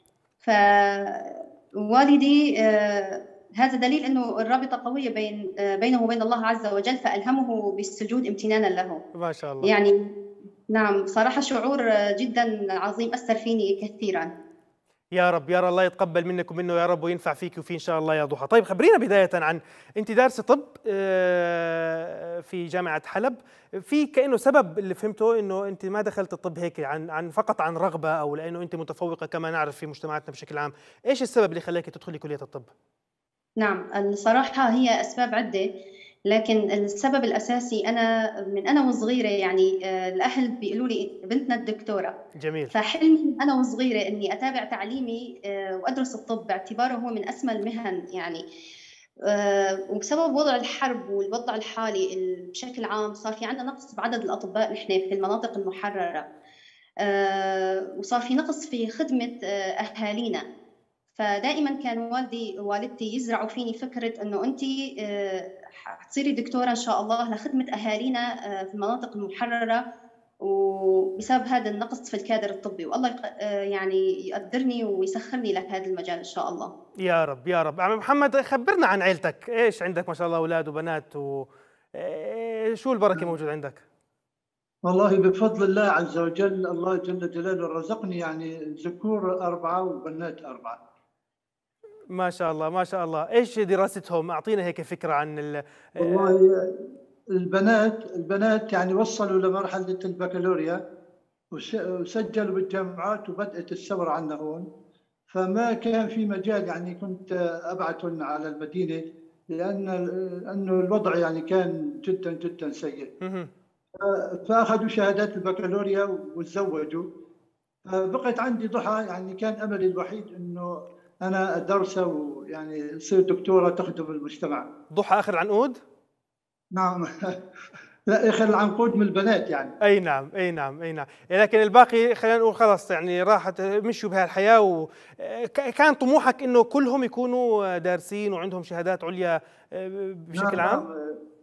فوالدي هذا دليل إنه الرابطة قوية بين بينه وبين الله عز وجل فألهمه بالسجود امتنانا له. ما شاء الله. يعني نعم صراحة شعور جدا عظيم أثر فيني كثيرا. يا رب يا رب الله يتقبل منك ومنه يا رب وينفع فيك وفيه إن شاء الله يا ضحى. طيب خبرينا بداية عن أنت دارسة طب آه، في جامعة حلب. في كأنه سبب اللي فهمته أنه أنت ما دخلت الطب هيك عن عن فقط عن رغبة أو لأنه أنت متفوقة كما نعرف في مجتمعاتنا بشكل عام. إيش السبب اللي خلاك تدخلي كلية الطب؟ نعم الصراحة هي أسباب عدة. لكن السبب الأساسي أنا من أنا وصغيرة يعني آه، الأهل بيقولوا لي بنتنا الدكتورة. جميل. فحلمي أنا وصغيرة إني أتابع تعليمي آه، وأدرس الطب باعتباره هو من أسمى المهن يعني. آه، وبسبب وضع الحرب والوضع الحالي ال- بشكل عام صار في عندنا نقص بعدد الأطباء نحن في المناطق المحررة. وصار في نقص في خدمة أهالينا. فدائما كان والدي ووالدتي يزرعوا فيني فكرة إنه أنت آه، حتصيري دكتورة إن شاء الله لخدمة أهالينا آه، في المناطق المحررة وبسبب هذا النقص في الكادر الطبي. والله آه، يعني يقدرني ويسخرني لهذا المجال إن شاء الله. يا رب يا رب. عم محمد خبرنا عن عيلتك. إيش عندك ما شاء الله أولاد وبنات و شو البركة موجود عندك؟ والله بفضل الله عز وجل الله جل جلاله رزقني يعني ذكور أربعة وبنات أربعة. ما شاء الله ما شاء الله. إيش دراستهم؟ أعطينا هيك فكرة عن ال والله البنات البنات يعني وصلوا لمرحلة البكالوريا وس- وسجلوا بالجامعات وبدأت الثورة عنا هون. فما كان في مجال يعني كنت أبعثهم على المدينة لأن لأنه الوضع يعني كان جدا جدا سيء. فأخذوا شهادات البكالوريا وتزوجوا. فبقيت عندي ضحى يعني كان أملي الوحيد إنه أنا درسة ويعني تصير دكتورة تخدم المجتمع. ضحى آخر العنقود نعم. لا آخر العنقود من البنات يعني. أي نعم أي نعم أي نعم. لكن الباقي خلينا نقول خلاص يعني راحت مشوا بهالحياة وكان طموحك إنه كلهم يكونوا دارسين وعندهم شهادات عليا آه، بشكل نعم عام؟